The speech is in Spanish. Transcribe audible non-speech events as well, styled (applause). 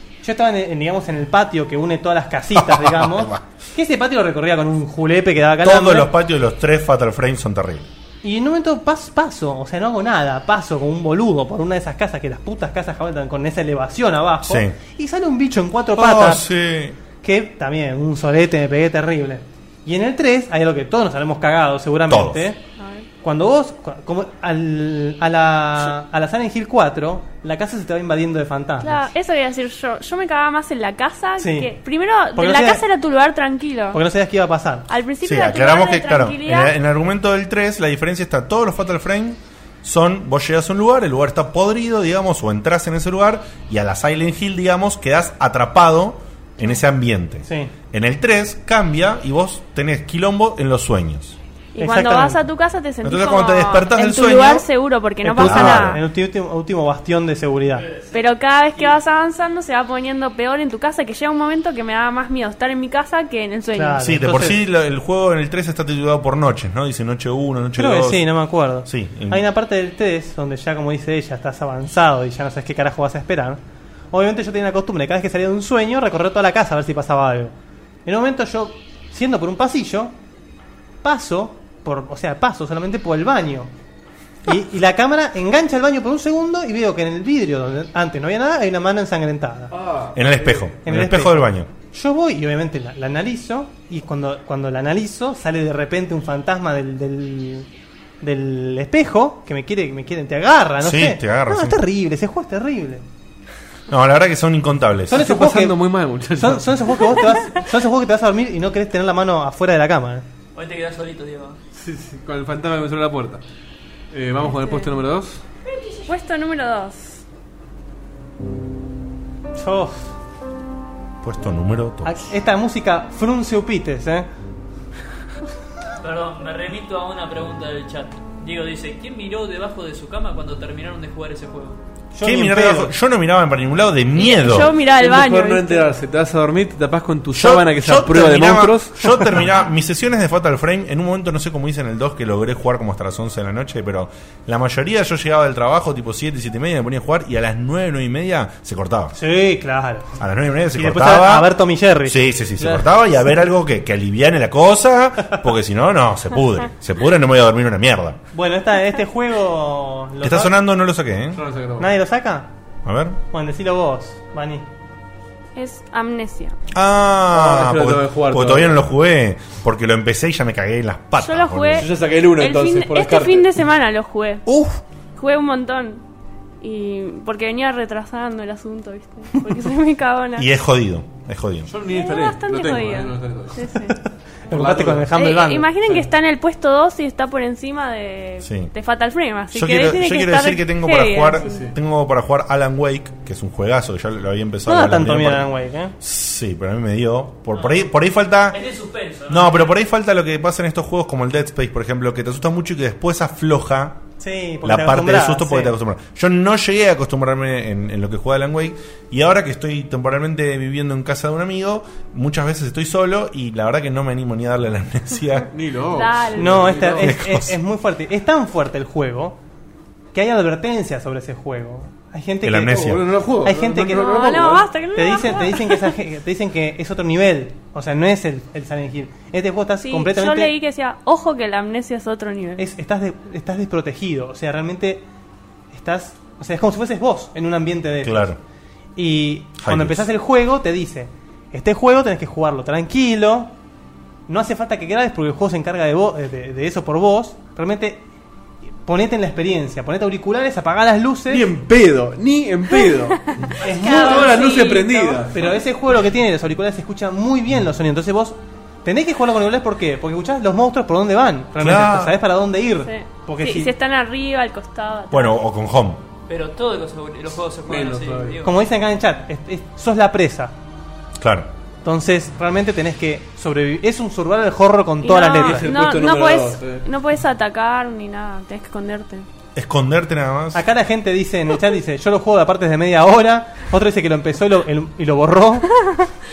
yo estaba en, en, digamos en el patio que une todas las (laughs) casitas, digamos. que ese patio lo recorría con un julepe que daba calambre. Todos los patios de los tres Fatal Frames son terribles. Y en un momento paso, paso, o sea, no hago nada, paso como un boludo por una de esas casas que las putas casas jabonetan con esa elevación abajo. Sí. Y sale un bicho en cuatro patas. Oh, sí. Que también, un solete me pegué terrible. Y en el 3, hay algo que todos nos habremos cagado seguramente. Cuando vos, cu- como al, a, la, a la Silent Hill 4, la casa se te va invadiendo de fantasmas. Claro, eso quería decir yo. Yo me cagaba más en la casa Sí. que. Primero, Porque no la sé- casa era tu lugar tranquilo. Porque no sabías qué iba a pasar. Al principio Sí, era tu aclaramos lugar que, de claro, en, tranquilidad. la- en el argumento del 3, la diferencia está: todos los Fatal Frame son, vos llegas a un lugar, el lugar está podrido, digamos, o entras en ese lugar, y a la Silent Hill, digamos, quedás atrapado en ese ambiente. Sí. En el 3 cambia y vos tenés quilombo en los sueños. Y cuando vas a tu casa te sentís Entonces, como cuando te despertás en del tu sueño- lugar seguro porque no En tu- pasa claro, nada. En tu último, último bastión de seguridad. Pero cada vez que vas avanzando se va poniendo peor en tu casa, que llega un momento que me daba más miedo estar en mi casa que en el sueño. Claro. sí, de por entonces- sí la- el juego en el 3 está titulado por noches, ¿no? Dice noche 1, noche Creo 2. que sí, no me acuerdo. Sí, en- Hay una parte del test donde ya, como dice ella, estás avanzado y ya no sabes qué carajo vas a esperar. Obviamente yo tenía la costumbre, cada vez que salía de un sueño, recorrer toda la casa a ver si pasaba algo. En un momento yo, siendo por un pasillo, paso, por, o sea, paso solamente por el baño. Y, y la cámara engancha el baño por un segundo y veo que en el vidrio, donde antes no había nada, hay una mano ensangrentada. En el espejo, en, el, espejo del baño. Yo voy y obviamente la, la analizo y cuando, cuando la analizo sale de repente un fantasma del, del, del espejo que me quiere, que me quiere, te agarra, no Sí, sé. te agarra, no, sí. es terrible, ese juego es terrible. No, la verdad que son incontables. Son esos juegos que, Muy mal, muchachos. son, son esos juegos que vos te vas, son esos juegos que te vas a dormir y no querés tener la mano afuera de la cama. ¿eh? Hoy te quedas solito, Diego. Sí, sí, con el fantasma que me cerró la puerta. Eh, vamos con el puesto número 2. Puesto número 2. Yo- Puesto número 2. a- esta música frunce upites, eh. Perdón, me remito a una pregunta del chat. Diego dice, ¿quién miró debajo de su cama cuando terminaron de jugar ese juego? Yo ¿Qué ni en mirar pedo. abajo? Yo no miraba para ningún lado de miedo. Yo miraba el Es baño. Mejor no ¿viste? enterarse, te vas a dormir, te tapás con tu Yo- sábana que es a yo prueba de terminaba- monstruos. Yo terminaba mis sesiones de Fatal Frame. En un momento, no sé cómo hice en el 2, que logré jugar como hasta las 11 de la noche, pero la mayoría yo llegaba del trabajo tipo 7, 7 y media, me ponía a jugar y a las 9, 9 y media se cortaba. Sí, claro. A las 9 y media se Y después cortaba. a- a ver Tommy Jerry. Sí, sí, sí, se Claro. cortaba y a ver algo que, que aliviane la cosa, porque si no, no, se pudre. Se pudre, no me voy a dormir una mierda. Bueno, esta, este juego. ¿lo Está sa- sonando, no lo saqué, ¿eh? Yo no sé qué tomo. ¿Nadie lo saca? A ver. Bueno, decilo vos, Vani. Es amnesia. Ah, Ah, yo lo porque, tengo que jugar porque todavía todavía. no lo jugué, porque lo empecé y ya me cagué en las patas. Yo lo jugué- Yo ya saqué el 1 El entonces, fin- por este descarte. fin de semana lo jugué. boludo. Uf, Jugué un montón. Y porque venía retrasando el asunto, ¿viste? Porque soy muy cagona. (laughs) y es jodido, es jodido. Yo ni Es instalé, bastante lo tengo, jodido. eh, no lo instalé todavía. Sí, sí. Lo compraste con el Humble Eh, Bundle. imaginen Sí. que está en el puesto 2 y está por encima de, Sí. de Fatal Frame. Así yo que quiero, tiene yo que quiero estar decir que tengo para heavy, ¿eh? jugar así. tengo para jugar Alan Wake que es un juegazo que ya lo había empezado No da la tanto miedo anterior a Alan parte. Wake, ¿eh? sí pero a mí me dio por, por ahí por ahí falta Es de suspenso, ¿no? no pero por ahí falta lo que pasa en estos juegos como el Dead Space por ejemplo que te asusta mucho y que después afloja Sí, porque te la parte del acostumbras, susto porque sí. te acostumbras yo no llegué a acostumbrarme en, en lo que juega Alan Wake y ahora que estoy temporalmente viviendo en casa de un amigo muchas veces estoy solo y la verdad que no me animo ni a darle a la (laughs) amnesia Ni lo. Dale. No, esta- Ni (laughs) lo. es, es- es muy fuerte. Es tan fuerte el juego que hay advertencias sobre ese juego. Hay gente El que. amnesia. Boludo, no lo juego. Hay gente que- lo No, toco, no, eh. basta, que no Te lo dicen, vas te a- dicen que esa ge- te dicen que es otro nivel. O sea, no es el, el Silent Hill. Este juego estás Sí, completamente. Yo leí que decía, ojo que la amnesia es otro nivel. es- estás, de- estás desprotegido. O sea, realmente estás. O sea, es como si fueses vos en un ambiente de. esos. claro Y High cuando risk. empezás el juego, te dice: Este juego tenés que jugarlo tranquilo. No hace falta que grabes porque el juego se encarga de, vo- eh, de, de eso por vos. Realmente ponete en la experiencia, ponete auriculares, apagá las luces. Ni en pedo, ni en (laughs) pedo. es muy Cabroncito. Todas las luces prendidas. Pero ese juego lo que tiene, los auriculares se escuchan muy bien los sonidos. Entonces vos tenés que jugarlo con auriculares, ¿por qué? Porque escuchás los monstruos por dónde van. Realmente, Claro. sabés para dónde ir. Sí. Porque Sí, si- si están arriba, al costado. atrás. Bueno, o con Home. Pero todos los, los juegos se juegan así. digo. Como dicen acá en el chat, es- es- sos la presa. Claro. Entonces, realmente tenés que sobrevivir. Es un survival horror con Y todas no, las letras. No, no, puedes, eh. no puedes atacar ni nada, tenés que esconderte. Esconderte nada más. Acá la gente dice en el chat, dice, yo lo juego de partes de media hora. Otro dice que lo empezó y lo, el- y lo borró.